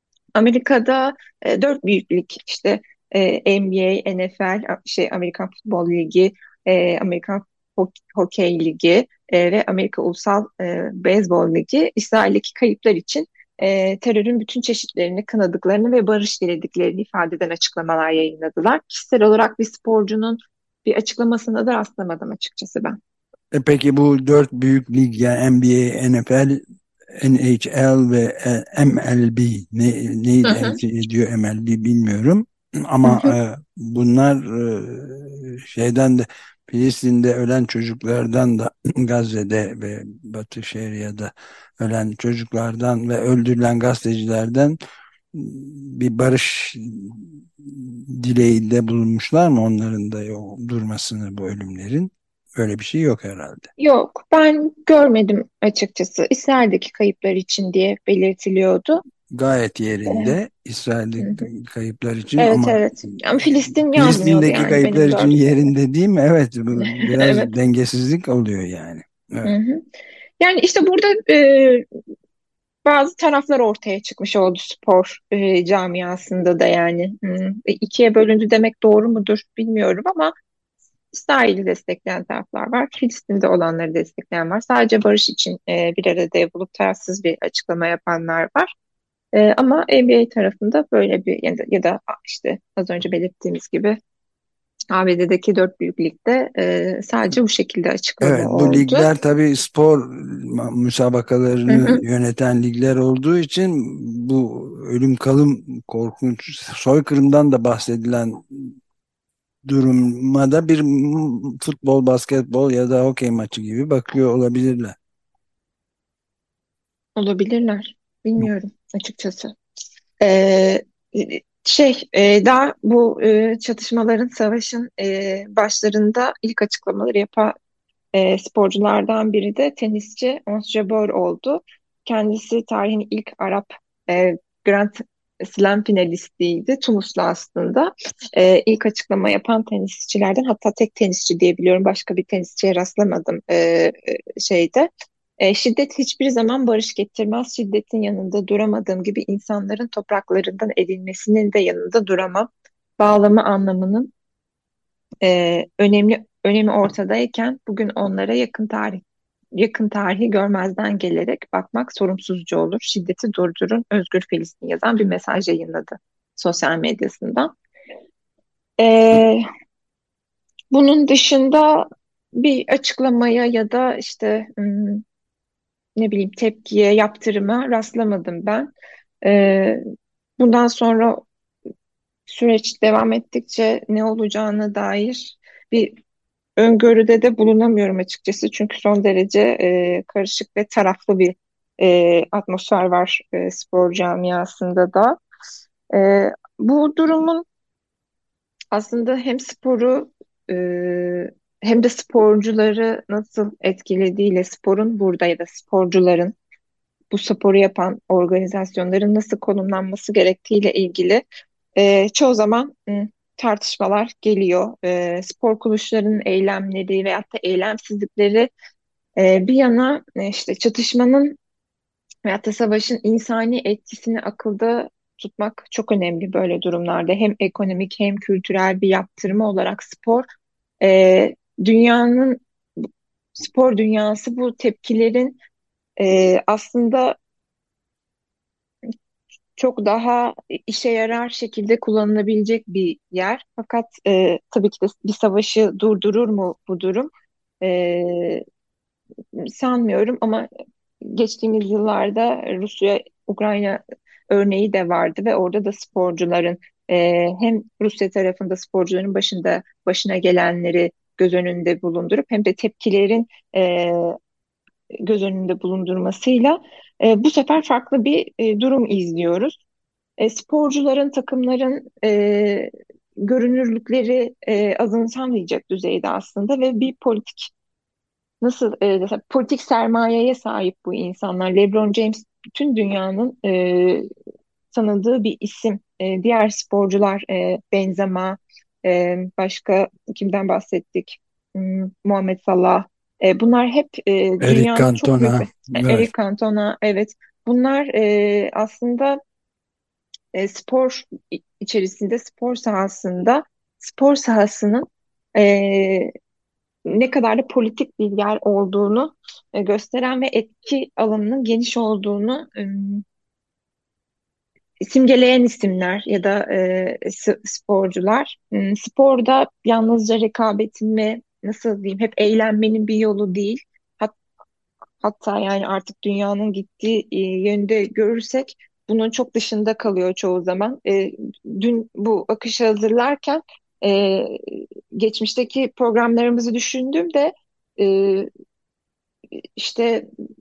Amerika'da e, dört büyüklük işte e, NBA, NFL, şey Amerikan Futbol Ligi, e, Amerikan Hokey Ligi e, ve Amerika Ulusal e, Beyzbol Ligi İsrail'deki kayıplar için e, terörün bütün çeşitlerini kınadıklarını ve barış dilediklerini ifade eden açıklamalar yayınladılar. Kişisel olarak bir sporcunun bir açıklamasına da rastlamadım açıkçası ben. E peki bu dört büyük lig yani NBA, NFL, NHL ve e, MLB ne, neyi temsil ediyor MLB bilmiyorum. Ama hı hı. E, bunlar e, şeyden de Filistin'de ölen çocuklardan da Gazze'de ve Batı Şeria'da ölen çocuklardan ve öldürülen gazetecilerden bir barış dileğinde bulunmuşlar mı onların da yok, durmasını bu ölümlerin? Öyle bir şey yok herhalde. Yok, ben görmedim açıkçası. İsrail'deki kayıplar için diye belirtiliyordu. Gayet yerinde İsrail'deki kayıplar için Evet ama evet. Ama Filistin Filistin'deki yani kayıplar için gördüğüm. yerinde değil mi? Evet, biraz Evet. dengesizlik oluyor yani. Evet. Hı hı. Yani işte burada e, bazı taraflar ortaya çıkmış oldu spor e, camiasında da yani. Hı. E, ikiye bölündü demek doğru mudur bilmiyorum ama İsrail'i destekleyen taraflar var. Filistin'de olanları destekleyen var. Sadece barış için e, bir arada bulup tarafsız bir açıklama yapanlar var. E, ama NBA tarafında böyle bir ya da, ya da işte az önce belirttiğimiz gibi ABD'deki dört büyük ligde e, sadece bu şekilde açıklama Evet, bu oldu. ligler tabii spor Hı müsabakalarını hı. yöneten ligler olduğu için bu ölüm kalım korkunç soykırımdan da bahsedilen durumda bir futbol, basketbol ya da hokey maçı gibi bakıyor olabilirler. Olabilirler. Bilmiyorum açıkçası. Ee, şey e, daha bu e, çatışmaların, savaşın e, başlarında ilk açıklamaları yapan e, sporculardan biri de tenisçi Ons Jabeur oldu. Kendisi tarihin ilk Arap e, Grand Slam finalistiydi. Tunuslu aslında. E, ilk açıklama yapan tenisçilerden hatta tek tenisçi diyebiliyorum. Başka bir tenisçiye rastlamadım e, e, şeyde. E, şiddet hiçbir zaman barış getirmez. Şiddetin yanında duramadığım gibi insanların topraklarından edilmesinin de yanında duramam. Bağlama anlamının e, önemli önemi ortadayken bugün onlara yakın tarih yakın tarihi görmezden gelerek bakmak sorumsuzca olur. Şiddeti durdurun, Özgür Filistin yazan bir mesaj yayınladı sosyal medyasından. E, bunun dışında bir açıklamaya ya da işte hmm, ne bileyim tepkiye, yaptırıma rastlamadım ben. Ee, bundan sonra süreç devam ettikçe ne olacağına dair bir öngörüde de bulunamıyorum açıkçası. Çünkü son derece e, karışık ve taraflı bir e, atmosfer var e, spor camiasında da. E, bu durumun aslında hem sporu e, hem de sporcuları nasıl etkilediğiyle sporun burada ya da sporcuların bu sporu yapan organizasyonların nasıl konumlanması gerektiğiyle ilgili e, çoğu zaman m, tartışmalar geliyor. E, spor kuruluşlarının eylemleri veyahut da eylemsizlikleri e, bir yana e, işte çatışmanın veyahut da savaşın insani etkisini akılda tutmak çok önemli böyle durumlarda. Hem ekonomik hem kültürel bir yaptırımı olarak spor e, dünyanın spor dünyası bu tepkilerin e, aslında çok daha işe yarar şekilde kullanılabilecek bir yer. Fakat e, tabii ki de bir savaşı durdurur mu bu durum? E, sanmıyorum ama geçtiğimiz yıllarda Rusya-Ukrayna örneği de vardı ve orada da sporcuların e, hem Rusya tarafında sporcuların başında başına gelenleri göz önünde bulundurup hem de tepkilerin e, göz önünde bulundurmasıyla e, bu sefer farklı bir e, durum izliyoruz. E, sporcuların, takımların e, görünürlükleri e, azımsanmayacak düzeyde aslında ve bir politik nasıl e, desem, politik sermayeye sahip bu insanlar. LeBron James bütün dünyanın e, tanıdığı bir isim. E, diğer sporcular e, Benzema, e, başka kimden bahsettik? Hmm, Muhammed Salah. E, bunlar hep e, Eric dünyanın çok büyük Cantona, evet. Eric Cantona, evet. Bunlar e, aslında e, spor içerisinde, spor sahasında, spor sahasının e, ne kadar da politik bir yer olduğunu e, gösteren ve etki alanının geniş olduğunu e, simgeleyen isimler ya da e, sporcular. Hmm, Sporda yalnızca rekabetin ve nasıl diyeyim hep eğlenmenin bir yolu değil. Hat- hatta yani artık dünyanın gittiği e, yönde görürsek bunun çok dışında kalıyor çoğu zaman. E, dün bu akışı hazırlarken e, geçmişteki programlarımızı düşündüğümde e, işte